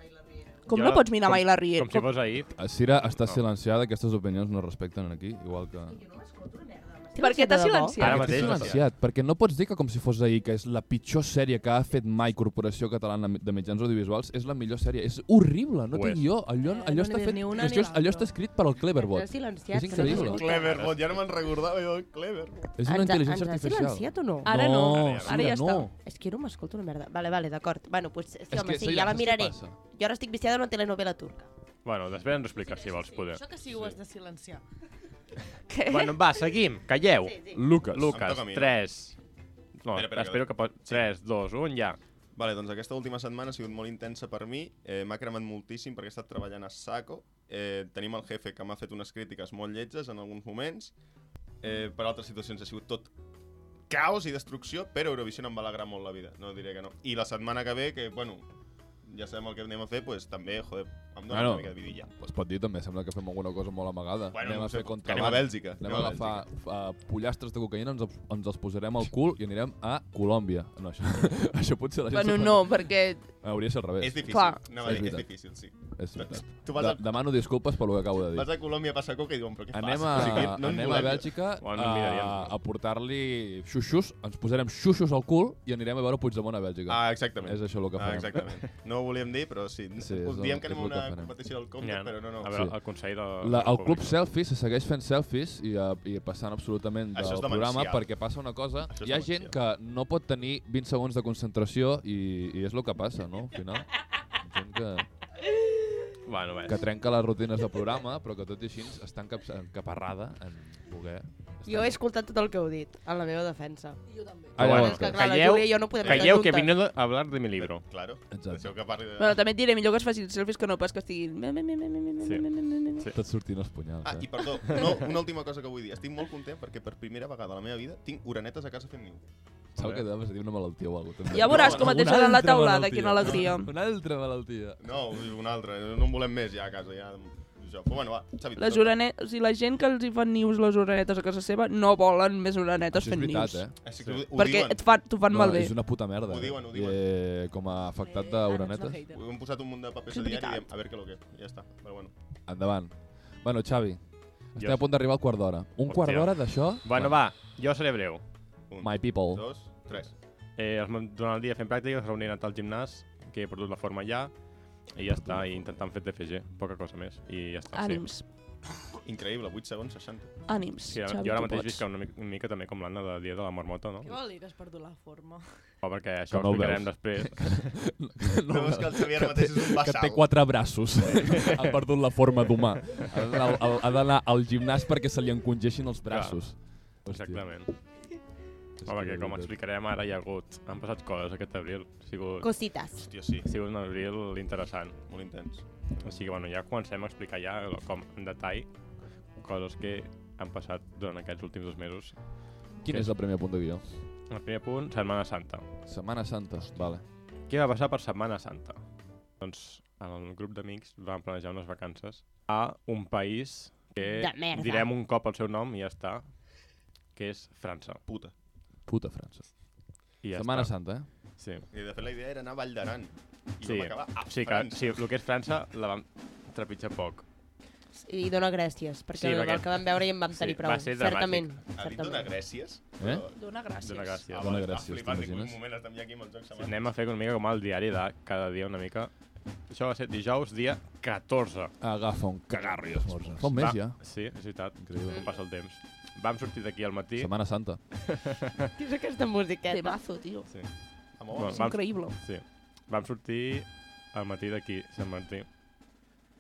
Com Jo- no pots mirar com- mai la riera? Com si fos ahir, Eh, Sira està silenciada, aquestes opinions no es respecten aquí, igual que... Per què t'has De debò? silenciat? Ara Perquè mateix, està silenciat, perquè no pots dir que com si fos ahir, que és la pitjor sèrie que ha fet mai Corporació Catalana de Mitjans Audiovisuals, és la millor sèrie. És horrible, no Ho tinc és. jo. Allò, Eh, no allò, n'he està vist fet, ni una és ni que és- allò l'altra. està escrit per al Ens Cleverbot. ha silenciat, És que no increïble. t'he escoltat. Cleverbot, ja no me'n recordava jo, Cleverbot. És una Ens ha- intel·ligència Ens ha artificial. silenciat o no? Ara no, no, ara Sira, ja està. no. Ah, És que jo no m'escolto una merda. Vale, vale, d'acord. Bueno, pues, sí, És home, que, sí, Sira, ja la saps què miraré. passa? Jo ara estic viciada a una telenovela turca. Bueno, després ens ho expliques, si vols poder. Això que sí ho has de silenciar. Bueno, va, seguim. Calleu. Sí, sí. Lucas. Em Lucas, toca a mi, no? 3... No, Espera, espera, espero que pot... 3, 2, 1, ja. Vale, doncs aquesta última setmana ha sigut molt intensa per mi, eh, m'ha cremat moltíssim perquè he estat treballant a saco, eh, tenim el jefe que m'ha fet unes crítiques molt lletges en alguns moments, eh, per altres situacions ha sigut tot caos i destrucció, però Eurovision em va alegrar molt la vida, no diré que no. I la setmana que ve, que, bueno, ja sabem el que anem a fer, pues, també, joder, em dóna Bueno. una mica de vidilla. Es pot dir també, sembla que fem alguna cosa molt amagada. Bueno, anem no a fer sé, contra que anem a banda. Bèlgica. Anem a agafar uh, pollastres de cocaïna, ens, els- ens els posarem al cul i anirem a Colòmbia. No, això, això potser la gent... Bueno, s'ho pot- no, perquè... Hauria de ser al revés. És difícil, Clar. anava a És dir, és veritat. difícil, sí. És veritat. Tu vas, De, a, demano disculpes pel que acabo de dir. vas a Colòmbia a passar coca i diuen, però què Anem a, fas? O sigui, no ens anem a volem. Bèlgica Bueno, a, miraríem. a portar-li xuxos, ens posarem xuxos al cul i anirem a veure Puigdemont a Bèlgica. Ah, exactament. és això el que Ah, farem. exactament. No ho volíem dir, però sí. Sí, sí és Us el- diem que és anem a el que una farem. competició del compte, Ja, però no, no. A veure, Sí. el consell de... La, el públic. Club Selfie se segueix fent selfies i, uh, i passant absolutament del Això és programa demencial. perquè passa una cosa. Això és Hi ha gent que no pot tenir 20 segons de concentració i, i és el que passa, no? Al final. Gent que, Bueno, bé. que trenca les rutines del programa però que tot i així està encap encaparrada en poder... estar- Jo he escoltat tot el que heu dit, en la meva defensa. Ah, Però llavors, bueno, és que, clar, la calleu- Júlia i jo no podem estar Calleu, que juntes. vine a hablar de mi libro. Claro. Exacte. Deixeu que parli de... Bueno, també et diré, millor que es facin selfies que no pas que estiguin... me, me, me, me, me, me, me, Sí. me, me, me, me. Sí. Tot sortint els punyals, Ah, i eh? perdó, no, una última cosa que vull dir. Estic molt content perquè per primera vegada a la meva vida tinc uranetes a casa fent niu. Sembla que deves tenir una malaltia o alguna cosa. Ja veuràs com et Alguna deixaran la altra teulada, malaltia. quina alegria. Una altra malaltia. No, una altra, no en volem més ja a casa. Ja, això. Però bueno, va, Xavi. Les toca. uranetes, o sigui, la gent que els hi fan nius les uranetes a casa seva no volen més uranetes Això és fent nius. veritat, eh? Així que ho, ho Perquè diuen. et fan, t'ho fan No, malbé. és una puta merda. Ho diuen, ho diuen. Eh, com a afectat d'uranetes. Ho hem posat un munt de papers És a diari i veritat. diem, a veure què lo que. Ja està, però bueno. Endavant. Bueno, Xavi, estem Jo- a punt d'arribar al quart d'hora. Un Hòstia. quart d'hora d'això... Bueno, va, jo seré breu. Un, My people. dos, tres. Eh, es van- durant el dia fent pràctiques, reunint al gimnàs, que he perdut la forma ja, i ja està, i intentant fer TFG, poca cosa més, i ja Ah, està. sí. Ànims, Increïble, 8 segons, 60. ànims. Sí, ara, Xavi, jo ara tu mateix pots. visc una, mica, una mica també com l'Anna de Dia de la Marmota, no? Què vol dir que has perdut la forma? Però perquè això no ho ho explicarem després. No, veus que el Xavi ara mateix és un que bassal. té quatre braços. ha perdut la forma d'humà. Ha d'anar al- al- Ha d'anar al gimnàs perquè se li encongeixin els braços. Hòstia, Exactament. és que de Home, perquè com veritat. explicarem ara hi ha hagut... Han passat coses aquest abril. Ha sigut, Cositas. Hòstia, sí, ha sigut un abril interessant. molt intens. Així que, bueno, ja comencem a explicar ja lo- com en detall coses que han passat durant aquests últims dos mesos. Quin és el primer punt de guió? El primer punt, Setmana Santa. Setmana Santa, vale. Què va passar per Setmana Santa? Doncs en el grup d'amics vam planejar unes vacances a un país que De merda. direm un cop el seu nom i ja està, que és França. Puta. Puta França. I ja Setmana està. Santa, eh? Sí. I de fet la idea era anar a Vall d'Aran. I Sí. vam acabar a Sí, que, França. sí, el que és França la vam trepitjar poc. I dona gràcies, perquè Sí, sí, perquè- el que vam veure i en vam sí, tenir prou. va ser dramàtic. certament. Ha dit donar gràcies? Eh? Dona gràcies. Dona Ah, gràcies. Dona gràcies, en un t'imagines? moment estem ja aquí amb el joc semàntic. Anem a fer una mica com el diari de cada dia una mica. Això va ser dijous, dia 14. Agafa un cagarro i esmorza. Fa un Va- mes ja. Sí, és veritat. Increïble. Com passa el temps. Vam sortir d'aquí al matí. Setmana Santa. Tens aquesta musiqueta. Temazo, tio. Sí. Amor, Bueno, És vam, increïble. sí. vam sortir al matí d'aquí, Sant Martí.